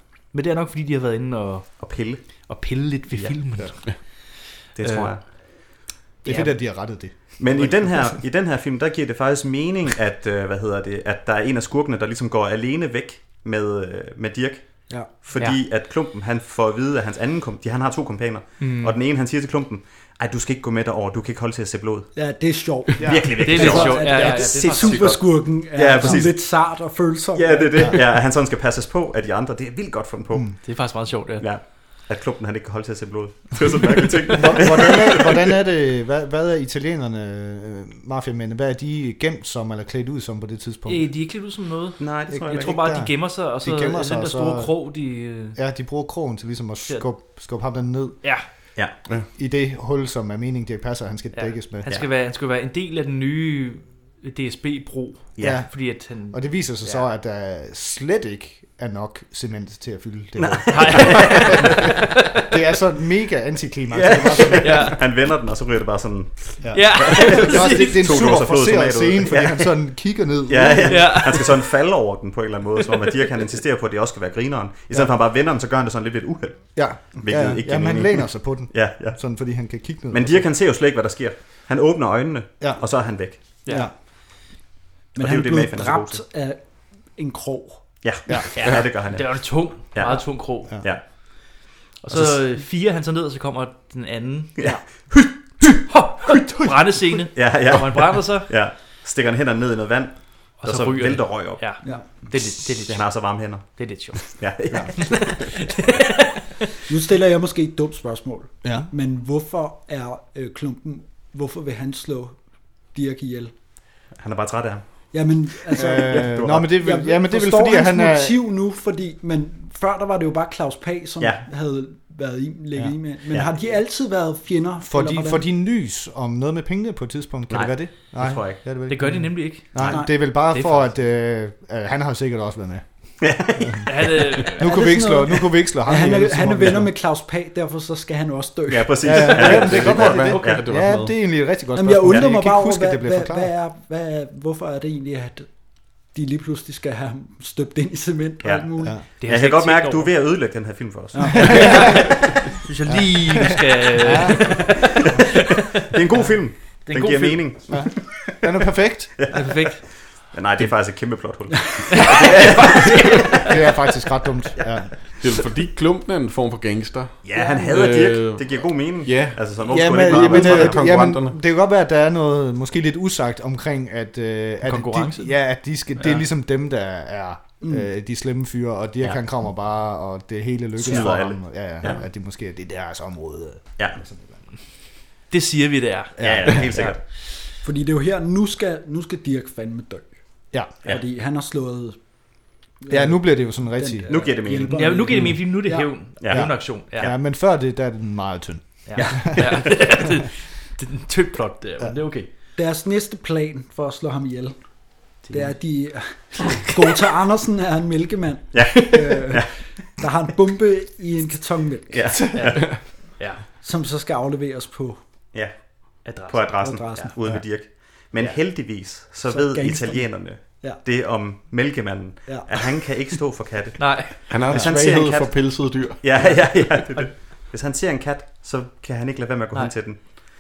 Men det er nok, fordi de har været inde og, og pille. Og pille lidt ved Ja. filmen. Ja. Det tror jeg. Øh, Det er fedt, at de har rettet det. Men i den, her, i den her film, der giver det faktisk mening, at, øh, hvad hedder det, at der er en af skurkene, der ligesom går alene væk med, øh, med Dirk. Ja. Fordi ja. at Klumpen, han får at vide, at hans anden kom, de, han har to kompaner. Mm. Mm. Og den ene, han siger til Klumpen, ej, du skal ikke gå med derover, du kan ikke holde til at se blod. Ja, det er sjovt. Ja. Virkelig, virkelig Altså, sjovt. at- Ja, ja, ja, at det er se faktisk godt. superskurken er Ja, ja, præcis. lidt sart og følsom. Ja, det er det. Ja, at han sådan skal passes på af de andre. Det er vildt godt fundet på. Mm. Det er faktisk meget sjovt, ja. ja. At klumpen, han ikke kan holde til at se blod. Det er sådan en mærkelig ting. hvordan, er, hvordan er det, hvad, hvad er italienerne, øh, mafiamændene, hvad er de gemt som, eller klædt ud som på det tidspunkt? Øh, de er ikke klædt ud som noget. Nej, det tror jeg ikke. tror bare, de gemmer sig, og så de gemmer den sig, der og så- store krog, de, øh, Ja, de bruger krogen til ligesom at Ja. skubbe, skubbe ham der ned. Ja. Ja. I det hul, som er meningen, Dirk Passer, han skal ja. dækkes med. Han skal, være, han skal være en del af den nye DSB-bro. Fordi at han... Og det viser sig ja. så, at der slet ikke er nok cement til at fylde det. Nej. hul. det er så et mega antiklimaks. Ja. Det er bare sådan- ja. Han vender den, og så ryger det bare sådan... Ja. Ja, det er også- det er en super forceret scene, fordi han sådan kigger ned. Ja, ja. Ja. ja. Han skal sådan falde over den på en eller anden måde, som om at Dirk han insisterer på, at det også skal være grineren. I stedet Ja. ja. for at han bare vender den, så gør han det sådan lidt ved et uheld. Ja, Hvilket ja, ja. ikke giver Jamen, han mening. læner sig på den, Ja, ja. sådan fordi han kan kigge ned. Men Dirk han ser jo slet ikke, hvad der sker. Han åbner øjnene, Ja. og så er han væk. Ja. Men det er han jo er det, Mayfair blevet er så god dræbt til. af en krog. Ja. Ja. ja, det gør han. Det var en tung, ja. meget tung krog. Ja. Og så, øh, firer han sig ned, og så kommer den anden. Ja. Brændescene. Ja, ja. Hvor man brænder sig. Ja. Stikker han hænderne ned i noget vand, og, så så, så ryger det. vælter røg op. Ja. Ja. Det er lidt- det er lidt Han har så varme hænder. Det er lidt sjovt. ja, ja. Nu stiller jeg måske et dumt spørgsmål. Ja. Men hvorfor er øh, klumpen, hvorfor vil han slå Dirk ihjel? Han er bare træt af ham. Jamen, altså... Øh, nå, men det er vel- jeg ja, men det er vel forstår fordi, at hans han er- motiv nu, fordi... Men før der var det jo bare Claus Pag, som Ja. ja. havde været i, ligget Ja. ja. i med. Men Ja. ja. har de altid været fjender? Får eller de, hvordan? får de nys om noget med pengene på et tidspunkt? Kan Nej, det være det? det tror jeg ikke. er vel Det gør de nemlig ikke. Nej, Nej. det er vel bare Det er for, at øh, øh, han har jo sikkert også været med. Ja, øh, det- nu, Er kunne det vi sådan ikke slå, noget- nu kunne vi ikke slå ham. Ja, han, ihjel, er, som han er om- venner med Claus Pag, derfor så skal han også dø. Ja, præcis. altså. Ja, ja, ja, ja, men det kan godt være, det er det. Okay. Ja, det var sådan noget. Ja, det er egentlig et rigtig godt Jamen, jeg spørgsmål. undrer Ja, jeg mig kan bare ikke over, huske, at hvad, det blev hvad, hvad, er, forklaret. hvad, hvorfor er det egentlig, at de lige pludselig skal have ham støbt ind i cement og Ja. alt muligt? Ja. Det altså har jeg kan godt mærke, at du er ved at ødelægge den her film for os. Ja. Synes jeg lige, vi skal- Ja. Det er en god film. Det er en den god giver film. mening. Ja. Den er perfekt. Ja. Den er perfekt. Ja, nej, det er faktisk et kæmpe plot hul. Det er faktisk ret dumt. Ja. Det er fordi klumpen er en form for gangster. Øh, Ja, han hader Dirk. Det giver god mening. Ja. Altså, som ung Ja, skulle han men, ikke jamen, bare være øh, træt af jamen, konkurrenterne. det kan godt være, at der er noget måske lidt usagt omkring, at, øh, at, Konkurrence. de, ja, at de skal, det er Ja. ligesom dem, der er øh, de slemme fyre, og Dirk Ja. ja. han kommer bare, og det hele lykkes Snyder for alle. ham. Ja, ja, Ja. ja. At det måske er det deres område. Ja. Det siger vi, det er. Ja, ja, helt sikkert. Fordi det er jo her, nu skal, nu skal Dirk fandme dø. Ja. Fordi han har slået... Ja, nu bliver det jo sådan rigtigt. Nu giver det mening. Ja, nu giver det mening, fordi nu er det Ja. hævn. Ja. Hævnaktion. Ja. ja, men før det, der er den meget tynd. Ja. ja. det, er- det, det er en tynd plot, det er, men det er okay. Deres næste plan for at slå ham ihjel, det er, at de... Gota Andersen er en mælkemand, Ja. øh, der har en bombe i en karton mælk, Ja. Ja. Ja. som så skal afleveres på Ja, adressen. på adressen, Adressen. adressen. Ja. ude ved Ja. Dirk. Men Ja. ja. heldigvis, så, Så så ved gangsterne. italienerne Ja. ja. det om mælkemanden, Ja. ja. at han kan ikke stå for katte. Nej. Han har en Hvis svaghed kat- for pelsede dyr. Ja, ja, ja. Det, er det. Hvis han ser en kat, så kan han ikke lade være med at gå Nej. hen til den.